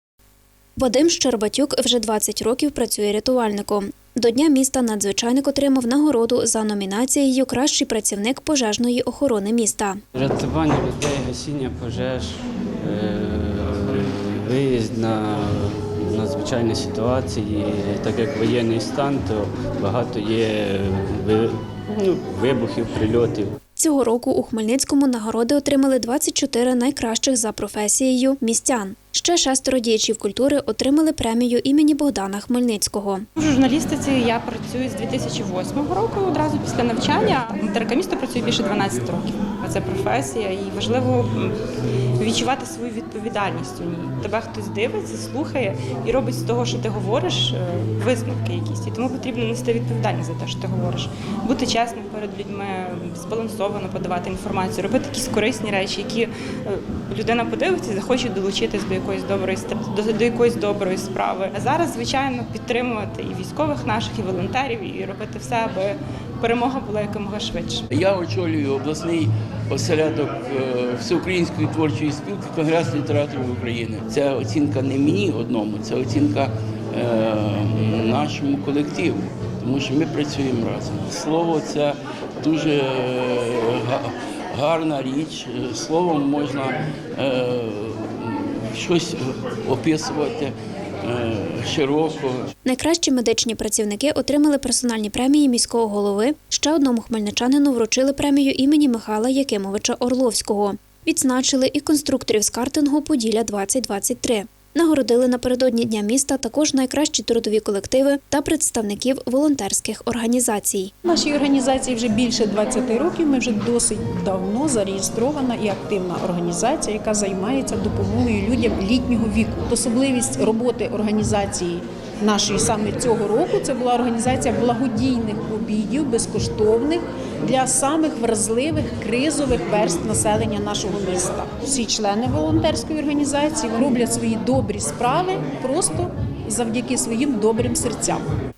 Вадим Щербатюк вже 20 років працює рятувальником. До Дня міста надзвичайник отримав нагороду за номінацією Кращий працівник пожежної охорони міста. Рятування людей, гасіння пожеж, е, виїзд на надзвичайні ситуації, так як воєнний стан, то багато є ну, вибухів, прильотів. Цього року у Хмельницькому нагороди отримали 24 найкращих за професією містян. Ще шестеро діячів культури отримали премію імені Богдана Хмельницького. В журналістиці я працюю з 2008 року, одразу після навчання. Моторика міста працює більше 12 років. Це професія, і важливо відчувати свою відповідальність у ній. Тебе хтось дивиться, слухає і робить з того, що ти говориш, е, висновки якісь. І тому потрібно нести відповідальність за те, що ти говориш. Бути чесним перед людьми, збалансовано подавати інформацію, робити якісь корисні речі, які е, людина подивиться і захоче долучитись до якоїсь доброї до якоїсь доброї справи. А зараз, звичайно, підтримувати і військових наших, і волонтерів, і робити все, аби перемога була якомога швидше. Я очолюю обласний осередок е, Всеукраїнської творчої спілки Конгрес літераторів України. Це оцінка не мені одному, це оцінка е, нашому колективу, тому що ми працюємо разом. Слово це дуже е, гарна річ. Словом можна щось описувати широко. Найкращі медичні працівники отримали персональні премії міського голови. Ще одному хмельничанину вручили премію імені Михайла Якимовича Орловського. Відзначили і конструкторів з картингу Поділля 2023 Нагородили напередодні Дня міста також найкращі трудові колективи та представників волонтерських організацій. Нашій організації вже більше 20 років. Ми вже досить давно зареєстрована і активна організація, яка займається допомогою людям літнього віку. Особливість роботи організації нашої саме цього року це була організація благодійних обідів безкоштовних для самих вразливих кризових верств населення нашого міста. Всі члени волонтерської організації роблять свої добрі справи просто завдяки своїм добрим серцям.